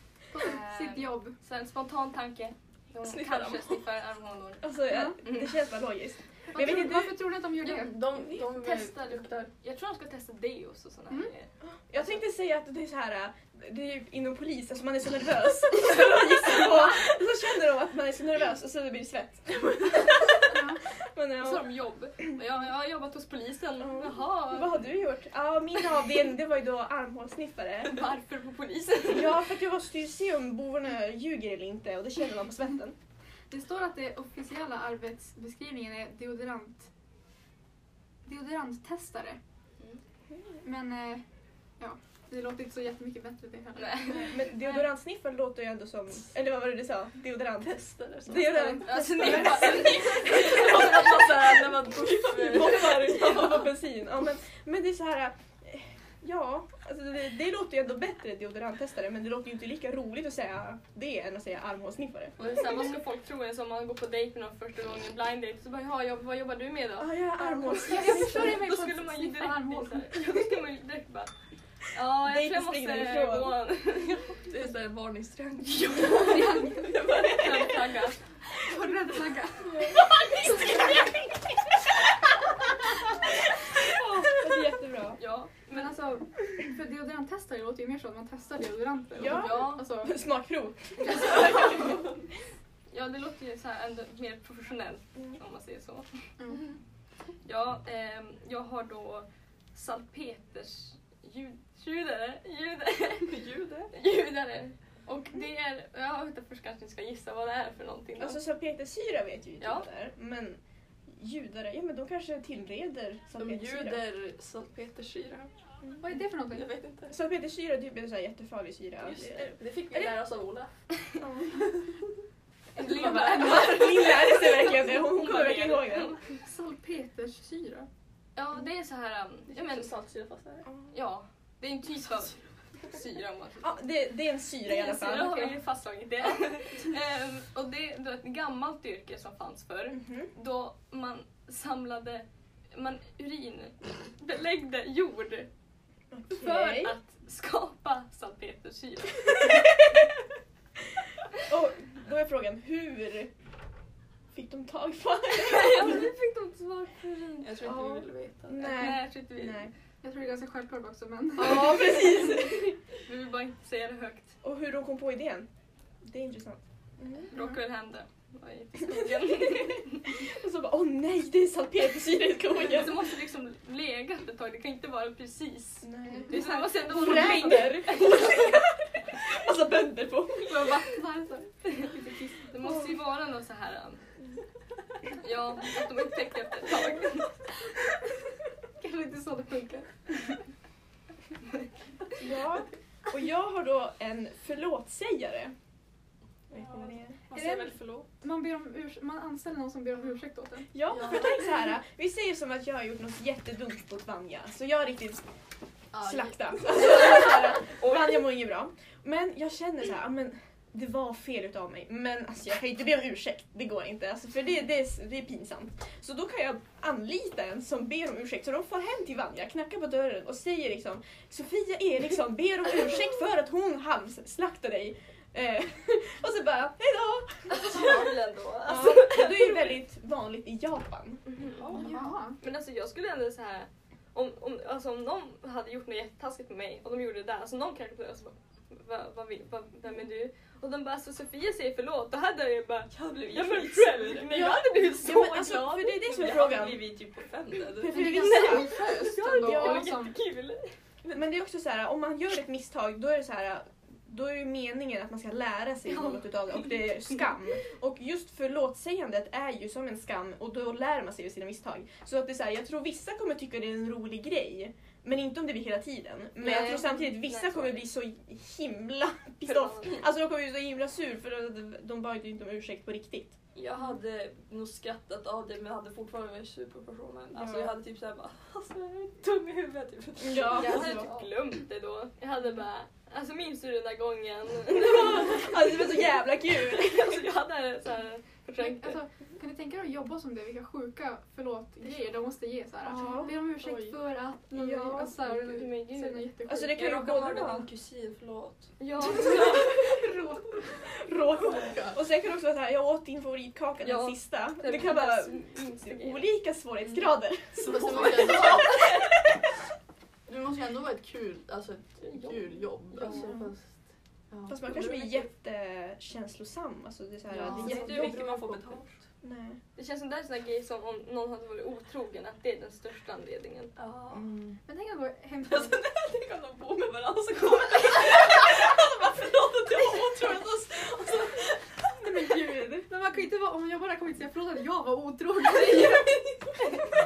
på Eh, sitt jobb? Så en spontan tanke. De Sniffar kanske armhålor. sniffar armhålor. Alltså, jag- Mm. det känns bara logiskt. Vad jag vet tror, inte- Varför tror ni att de gör det? De, de, de Testa luktar. Jag tror de ska testa deos och sådana Mm. grejer. Jag tänkte säga att det är så här, äh, det är ju inom polis, alltså man är så nervös. Så de gissar på, så känner de att man är så nervös och så blir det svett. Men, Och så ja. har de jobb. Men Jag, jag har jobbat hos polisen. Ja. Vad Jaha, har du gjort? Ja, min avdelning det var ju då armhålsniffare. varför på polisen? Ja, för att jag måste ju se om bovarna ljuger eller inte och det känner man på svetten. Det står att det officiella arbetsbeskrivningen är deodorant deodoranttestare. Mm. Men eh, ja, det låter inte så jättemycket bättre det heller. Nej. Men deodorantsniffaren låter ju ändå som, eller vad var det du sa? Deodorant. Testa det så. Deodorant. Alltså, sniffa. Såhär när man Moppar på bensin. Ja, men, men det är så här. eh, Ja, alltså det, det låter ju ändå bättre deodoranttestare men det låter ju inte lika roligt att säga det än att säga armhålsniffare. Och det är så här, vad ska folk tro ens om man går på dejt med någon första gången, blind date, så bara ja, jag, vad jobbar du med då? Ja, jag är Jag försörjer mig Då på skulle att man ju sniffa direkt bli armhålor. såhär, då skulle man ju direkt bara Ja, jag tror jag Dejten måste springer ifrån. gå. Det är såhär en varningstriangel. Röd flagga. Och röd flagga. Det är jättebra. Ja. Men alltså, för deodoranttestare låter ju mer så att man testar deodoranter. Ja. Ja. Alltså, Smakprov. ja, det låter ju så här ändå mer professionellt om man säger så. mm. Ja, ehm, jag har då salpeters ljud, ljudare, ljudare, Ljudet. ljudare. Och det är, jag vet inte först kanske ni ska gissa vad det är för någonting. då. Alltså salpetersyra vet ju inte Ja. vad det är. Men judare, ja men de kanske tillreder De salpetersyra. ljuder salpetersyra. Vad är det för Jag någonting? vet inte. Salpetersyra är typ en sån här jättefarlig syra. Just det, det fick Är vi det- lära oss av Ola. Lindberg. Min lärare sig verkligen det, hon kommer verkligen ihåg det. Salpeterssyra. Ja, det är så här, um, ja, men, saltsyra fast här. ja, det är en typ av syra. om man- Ja, det, det är en syra i alla Syra fall. har vi ju fastslagit det. Ehm, och det är då ett gammalt yrke som fanns förr. Mhm. då man samlade man urinbeläggde jord för Okej. att skapa salpetersyra. Och då är frågan, hur fick de tag på Ja, men det fick de inte svar på. Jag tror inte Ja. vi vill veta. det. Nej. Nej, jag tror inte vi, Nej. Jag tror det är ganska självklart också men... Ja, precis. vi vill bara inte säga det högt. Och hur de kom på idén. Det är intressant. Råkar väl hända. Mm. Det var jätteskogen. Och så bara, åh nej, det är salpetersyra i Det skogen. måste liksom legat ett tag, det kan inte vara precis. Nej. Det är så här, måste ändå vara mängd. Fränder. Massa bönder på. Varför? Det måste ju vara något så här. um, Ja, att de upptäckte efter ett tag. Kanske inte så det funkar. Ja. Och jag har då en förlåtsägare. Vet ni vad det är? Man Är säger det- väl förlåt. Man, ber om urs- man anställer någon som ber om ursäkt åt en. Ja, Ja. för tänk så här. Vi säger som att jag har gjort något jättedumt mot Vanja, så jag har riktigt slaktat. Alltså, så här, Vanja mår inget bra. Men jag känner så här, ja, men det var fel utav mig, men alltså, jag kan ju inte be om ursäkt. Det går inte, alltså, för det, det, är, det är pinsamt. Så då kan jag anlita en som ber om ursäkt, så de får hem till Vanja, knackar på dörren och säger liksom Sofia Eriksson ber om ursäkt för att hon halvslaktade dig. Eh, och så bara, hejdå! Kul ändå. Ja, Alltså. det är ju väldigt vanligt i Japan. Mhm. Jaha. Men alltså jag skulle ändå så här om, om, alltså, om någon hade gjort något jättetaskigt med mig och de gjorde det där, alltså någon kanske alltså, vad, vad, vill- vad, vem är du? Och de bara, alltså Sofia säger förlåt, då hade jag ju bara, Jag blev ja men själv, nej, jag hade blivit så Ja, men alltså, glad. för det är det som är Jag hade frågan. blivit typ offended. Hur- Men det är ganska Nej. ambitiöst Ja, det ändå. var och Ja. liksom, jättekul. Men det är också så här, om man gör ett misstag då är det så här då är det ju meningen att man ska lära sig Ja. något utav det och det är skam. Och just förlåtsägandet är ju som en skam och då lär man sig av sina misstag. Så att det är så här, jag tror vissa kommer tycka det är en rolig grej. Men inte om det blir hela tiden. Men jag Nej. tror samtidigt vissa Nej, så kommer är det. bli så himla pissed off. Alltså de kommer bli så himla sur för att de bad ju inte om ursäkt på riktigt. Jag hade nog skrattat av det men hade fortfarande varit sur på personen. Alltså Ja. jag hade typ såhär bara alltså jag är dum i huvudet typ. Ja, Jag hade alltså. typ glömt det då. Jag hade bara, alltså minns du den där gången? Alltså det var så jävla kul! alltså jag hade så här, försökt. alltså, kan ni tänka er att jobba som det? Vilka sjuka förlåt-grejer de måste ge. Så här. Ja. Ber om ursäkt Oj. för att... Ja. Och så här, Men så är Alltså, det gud. jättesjukt. Alltså det kan Jag ju råkade både mörda vara... din kusin, förlåt. Ja, Råkaka. Och sen kan det också vara såhär, jag åt din favoritkaka Ja. den sista. det Det kan vara olika svårighetsgrader. Fast det måste ju ändå, det måste ju ändå vara ett kul, alltså ett Jobb. kul jobb. Ja. Alltså, fast, ja. Fast man kanske blir jättekänslosam. Alltså det är såhär, Ja. det är Vet jätte... du hur mycket man får betalt? Nej. Det känns som det är en sån där grej som om någon hade varit otrogen, att det är den största anledningen. Ja. Mm. Men tänk att gå hem Alltså tänk om de bor med varandra så kommer de... Alltså bara förlåt att jag var otrogen. Och så- och så- Nej men gud. Men man kan ju inte vara, om jag bara kommer inte säga förlåt att jag var otrogen. Nej,